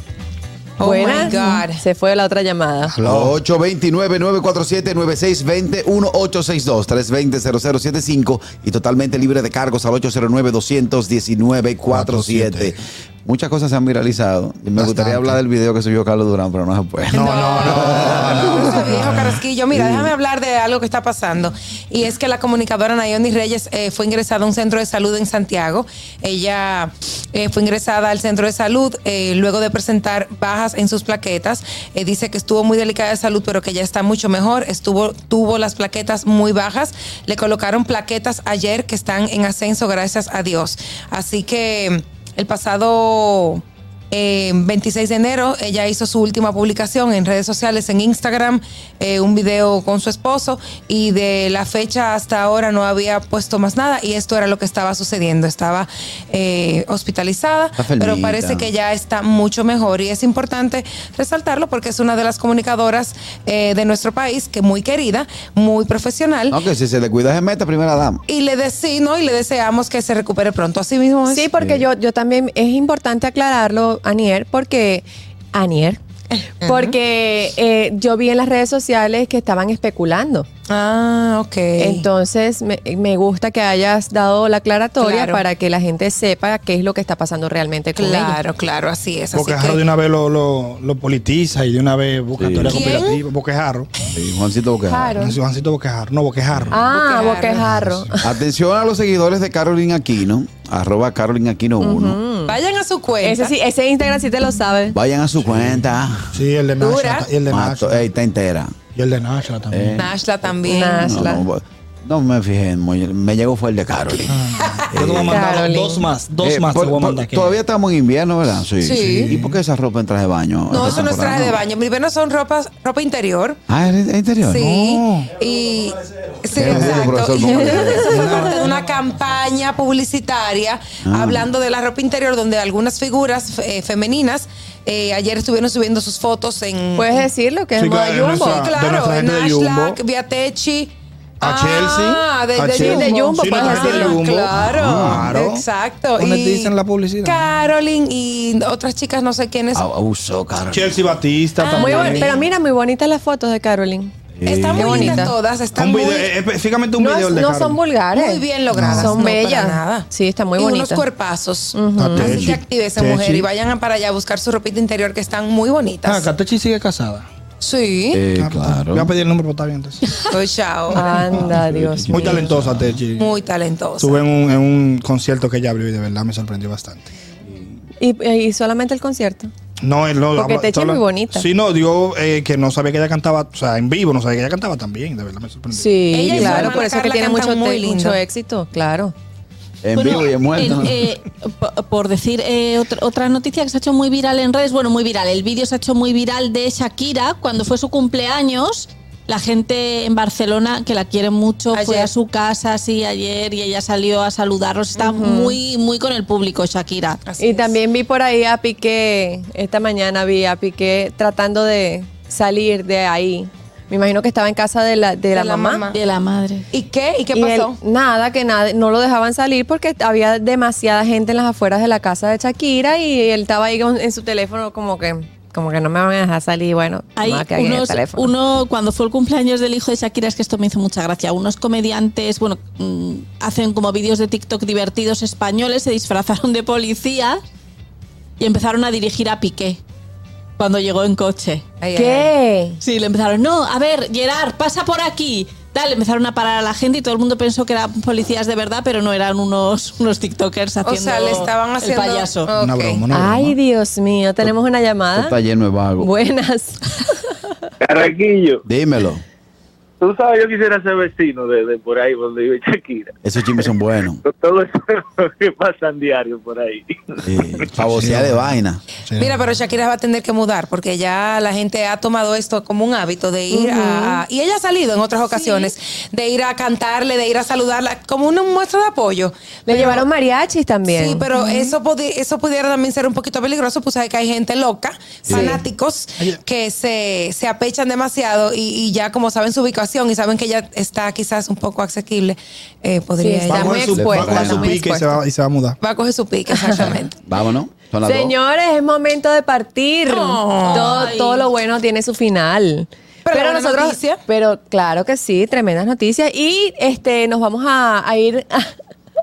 Oh, Buenas. my God. Se fue la otra llamada. Los 829-947-9620-1862-320-0075 y totalmente libre de cargos al 809-219-47. Muchas cosas se han viralizado. Y me Bastante. gustaría hablar del video que subió Carlos Durán, pero no se puede. No, no, no. Ese Viejo Carrasquillo, mira, déjame hablar de algo que está pasando. Y es que la comunicadora Nayoni Reyes eh, fue ingresada a un centro de salud en Santiago. Ella eh, fue ingresada al centro de salud eh, luego de presentar bajas en sus plaquetas. Eh, dice que estuvo muy delicada de salud, pero que ya está mucho mejor. Estuvo, tuvo las plaquetas muy bajas. Le colocaron plaquetas ayer que están en ascenso, gracias a Dios. Así que el pasado eh, 26 de enero ella hizo su última publicación en redes sociales, en Instagram, eh, un video con su esposo y de la fecha hasta ahora no había puesto más nada y esto era lo que estaba sucediendo. Estaba eh, hospitalizada, Está enfermita. pero parece que ya está mucho mejor y es importante resaltarlo porque es una de las comunicadoras eh, de nuestro país que muy querida, muy profesional No, que si se le cuida se meta primera dama. y le deci- ¿no? y le deseamos que se recupere pronto. Así mismo es. Sí, porque Sí. Yo, yo también es importante aclararlo, Anier, porque. Anier. Eh, Porque eh, yo vi en las redes sociales que estaban especulando. Ah, ok. Entonces, me, me gusta que hayas dado la aclaratoria Claro. para que la gente sepa qué es lo que está pasando realmente con ella. Claro, claro, así es. Porque así Jarro que- de una vez lo, lo, lo politiza y de una vez busca Sí. teoría ¿Quién? conspirativa. Boquejarro. Sí, Juancito Boquejada. Claro. Juancito Boquejarro. No, Boquejarro. Ah, Boquejarro. boquejarro. Atención a los seguidores de Carolina Aquino, arroba Carolina Aquino 1. Vayan a su cuenta. Ese, sí, ese Instagram sí te lo sabe. Vayan a su cuenta. Sí, el de Dura. Nacha. Y el de Mato- Nacha. Ey, está entera. Y el de Nacha también. Eh. Nashla también. Nah. Hazla. No, no, No me fijé, en Moyer, me llegó fue el de Carolina. Yo te voy a mandar Carolyn. dos más, dos Eh, más por- te voy a por- mandar. aquí. todavía estamos en invierno, ¿verdad? Sí. ¿Y por qué esa ropa en traje de baño? No, Esta eso no es traje de temporada, baño. Mis venas son ropas, ropa interior. Ah, ¿es es interior? Sí. Y. Sí, Qué rudo, exacto. profesor, Y ¿cómo yo le- creo que eso fue parte de una campaña publicitaria Ah. hablando de la ropa interior, donde algunas figuras eh, femeninas eh, ayer estuvieron subiendo sus fotos en. Puedes decirlo, que es Sí, claro, Moda Jumbo. Sí, nuestra- Ah, de claro, nuestra en gente de Jumbo. Ashlak, Viatechi. A Ah, Chelsea, de, a de- de- Chelsea. de Jumbo, Sí, puedes la gente de decirlo. Jumbo. Claro, Ah, Claro. exacto. Donde Y dicen la publicidad. Carolyn y otras chicas, no sé quiénes. Ah, Abusó, Carolina. Chelsea Batista Ah, Muy también. bueno, pero mira, muy bonitas las fotos de Carolyn. Están Qué muy lindas bonita. todas, están Un muy video, eh, específicamente un No, video es- el de no Carol. son vulgares. Muy bien logradas. Son no, para bellas. nada. Sí, están muy y bonitas. unos cuerpazos. Tatechi. Así que actívese, Tatechi. mujer, y vayan a- para allá a buscar su ropita interior, que están muy Ah, bonitas. Catechi sigue casada. sí. Eh, Ah, claro. Voy a pedir el número, pero está bien. entonces. Pues, chao. Ah. Anda, Dios Muy mío. talentosa, Techi. Muy talentosa. Estuve en un, en un concierto que ella abrió y de verdad me sorprendió bastante. Y, eh, y solamente el concierto. No, él no. Porque habla- Techi es habla- muy bonita. Sí, no, digo eh, que no sabía que ella cantaba, o sea, en vivo, no sabía que ella cantaba también, de verdad me sorprendió. Sí, Ella y su claro, hermana por eso es que Carla tiene mucho, cantan muy te- lindo. mucho éxito, claro. En Bueno, vivo y en muerto. en, ¿no? eh, po- por decir eh, otra, otra noticia que se ha hecho muy viral en redes, bueno, muy viral, el vídeo se ha hecho muy viral de Shakira cuando fue su cumpleaños. La gente en Barcelona, que la quiere mucho, fue Ayer. a su casa, sí, ayer, y ella salió a saludarlos. Está muy, muy con el público, Shakira. Así Y es. también vi por ahí a Piqué, esta mañana vi a Piqué tratando de salir de ahí. Me imagino que estaba en casa de la, de la mamá. De la madre. ¿Y qué? ¿Y qué Y él, pasó? nada, que nada, no lo dejaban salir porque había demasiada gente en las afueras de la casa de Shakira y él estaba ahí con- en su teléfono como que como que no me van a dejar salir, bueno, Hay me voy a quedar aquí en el unos, teléfono. uno, cuando fue el cumpleaños del hijo de Shakira, es que esto me hizo mucha gracia. Unos comediantes, bueno, mm, hacen como vídeos de TikTok divertidos españoles, se disfrazaron de policía y empezaron a dirigir a Piqué cuando llegó en coche. Ay, ay, ay. ¿Qué? Sí, le empezaron, no, a ver, Gerard, pasa por aquí. Tal, empezaron a parar a la gente y todo el mundo pensó que eran policías de verdad, pero no eran unos, unos TikTokers O haciendo sea, le estaban haciendo. el payaso. Una Ok. broma, una Ay, broma. Dios mío, tenemos una ah. Esto llamada. está lleno de vago. Buenas. Carraquillo, Dímelo. tú sabes, yo quisiera ser vecino de, de por ahí donde vive Shakira. Esos chismes son buenos. Con todo eso que pasan diario por ahí. Sí. Pavoseada Eh, de vaina. Sí. Mira, pero Shakira va a tener que mudar porque ya la gente ha tomado esto como un hábito de ir a, a- Y ella ha salido en otras ocasiones de ir a cantarle, de ir a saludarla, como una muestra de apoyo. Le Pero- llevaron mariachis también. Sí, pero eso, podi- eso pudiera también ser un poquito peligroso, pues sabes que hay gente loca, fanáticos, que se, se apechan demasiado y, y ya como saben su ubicación y saben que ya está quizás un poco asequible, eh, podría Sí, ella- va a está muy coger su, va a expuesta, coger está su muy pique y se, expuesta. va, y se va a mudar. Va a coger su pique, exactamente. Vámonos. Son las dos. Señores, es momento de partir. Oh. Todo, todo lo bueno tiene su final. Pero la buena noticia. pero claro que sí, tremendas noticias. Y este, nos vamos a, a ir.